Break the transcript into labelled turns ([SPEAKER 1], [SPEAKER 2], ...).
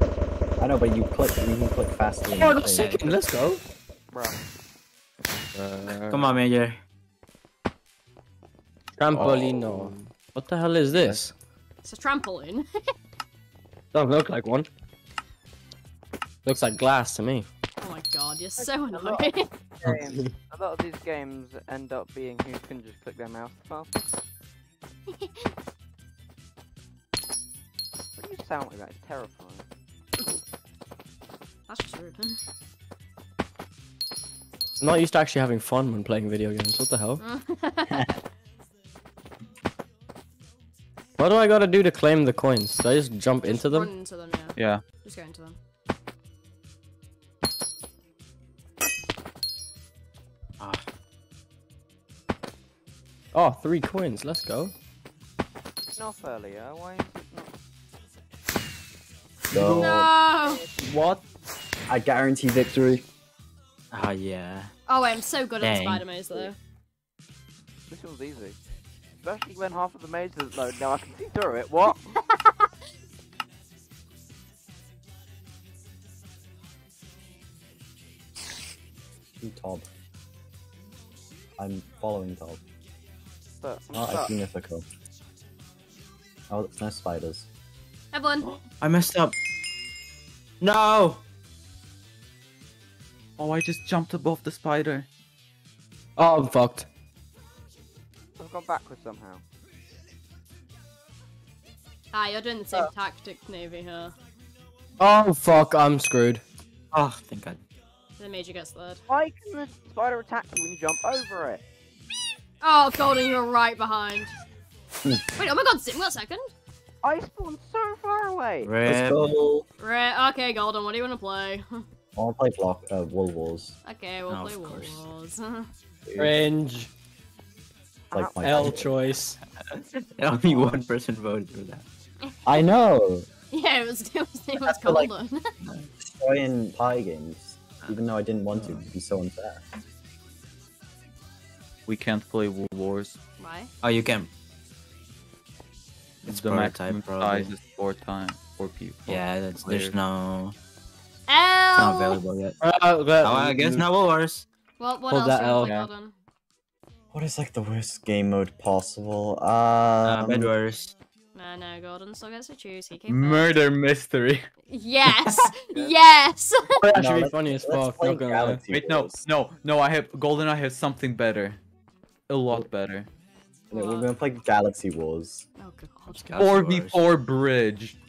[SPEAKER 1] I know, but you click, you can click faster than
[SPEAKER 2] oh,
[SPEAKER 1] you
[SPEAKER 2] the second, let's go.
[SPEAKER 3] Bruh.
[SPEAKER 4] Uh,
[SPEAKER 5] Come on, Major.
[SPEAKER 2] Trampolino. What the hell is this?
[SPEAKER 6] It's a trampoline.
[SPEAKER 2] Don't look like one. Looks like glass to me.
[SPEAKER 6] oh my god, you're so annoying.
[SPEAKER 3] Games, a lot of these games end up being who can just click their mouse the fastest. What do you sound like that? It's terrifying.
[SPEAKER 6] That's just rude.
[SPEAKER 2] I'm not used to actually having fun when playing video games. What the hell? What do I gotta do to claim the coins? Do I just jump into
[SPEAKER 6] Run
[SPEAKER 2] them?
[SPEAKER 6] into them, yeah.
[SPEAKER 4] yeah.
[SPEAKER 6] Just go into them.
[SPEAKER 5] Ah,
[SPEAKER 2] Oh, three coins. Let's go.
[SPEAKER 3] It's not earlier. Why is it not?
[SPEAKER 6] No!
[SPEAKER 2] What?
[SPEAKER 1] I guarantee victory.
[SPEAKER 5] ah, yeah.
[SPEAKER 6] Oh, wait, I'm so good at spider maze though.
[SPEAKER 3] This one's easy especially when half of the maze is low. Now I can see through it. What?
[SPEAKER 1] Tob. I'm following Tob.
[SPEAKER 3] But I'm
[SPEAKER 1] Not
[SPEAKER 3] stuck.
[SPEAKER 1] significant. Oh, no spiders.
[SPEAKER 6] Evelyn.
[SPEAKER 5] I messed up. No!
[SPEAKER 4] Oh, I just jumped above the spider.
[SPEAKER 2] Oh, I'm fucked.
[SPEAKER 3] I've gone backwards somehow.
[SPEAKER 6] Ah, you're doing the same tactic, Navy, huh?
[SPEAKER 2] Oh, fuck, I'm screwed.
[SPEAKER 5] Oh, thank God.
[SPEAKER 6] That made you get slurred.
[SPEAKER 3] Why can the spider attack you when you jump over it?
[SPEAKER 6] Oh, Golden, you're right behind. Wait, oh my god, Sim got second?
[SPEAKER 3] I spawned so far away.
[SPEAKER 1] Let's go.
[SPEAKER 6] Right, okay, Golden, what do you want to play?
[SPEAKER 1] I want to play block, uh, Wool Wars.
[SPEAKER 6] okay, we'll
[SPEAKER 5] Oh,
[SPEAKER 6] play
[SPEAKER 5] of
[SPEAKER 6] Wall
[SPEAKER 5] course.
[SPEAKER 6] Wars.
[SPEAKER 2] Cringe.
[SPEAKER 1] Like my
[SPEAKER 2] L choice.
[SPEAKER 5] Only one person voted for that.
[SPEAKER 1] I know.
[SPEAKER 6] yeah, it was, it was, it was
[SPEAKER 1] That's for, like-
[SPEAKER 6] Golden.
[SPEAKER 1] Destroying pie games, even though I didn't want to, would be so unfair.
[SPEAKER 4] We can't play Wool Wars.
[SPEAKER 6] Why?
[SPEAKER 5] Oh, you can. It's
[SPEAKER 4] the maximum
[SPEAKER 5] prototype, probably.
[SPEAKER 4] size is four times four people.
[SPEAKER 5] Yeah, that's, there's no. It's
[SPEAKER 6] L!
[SPEAKER 5] not available yet.
[SPEAKER 2] Uh,
[SPEAKER 5] Oh, I guess not Wool Wars.
[SPEAKER 6] What, what
[SPEAKER 2] Hold
[SPEAKER 6] else
[SPEAKER 2] that
[SPEAKER 6] do you want to
[SPEAKER 2] L.
[SPEAKER 6] play, Golden?
[SPEAKER 1] What is like the worst game mode possible?
[SPEAKER 5] Uh,
[SPEAKER 1] Um,
[SPEAKER 5] Bed Wars.
[SPEAKER 6] No, no, Golden still gets to choose. He came first.
[SPEAKER 4] Murder mystery.
[SPEAKER 6] Yes! yes!
[SPEAKER 2] That
[SPEAKER 1] No,
[SPEAKER 2] should be funny as fuck. Not gonna lie.
[SPEAKER 4] Wait, no, no, no. I have Golden. I have something better. A lot better.
[SPEAKER 1] No, We're gonna play Galaxy Wars.
[SPEAKER 6] Oh, God.
[SPEAKER 5] Galaxy
[SPEAKER 4] Four
[SPEAKER 5] Wars.
[SPEAKER 4] v four bridge.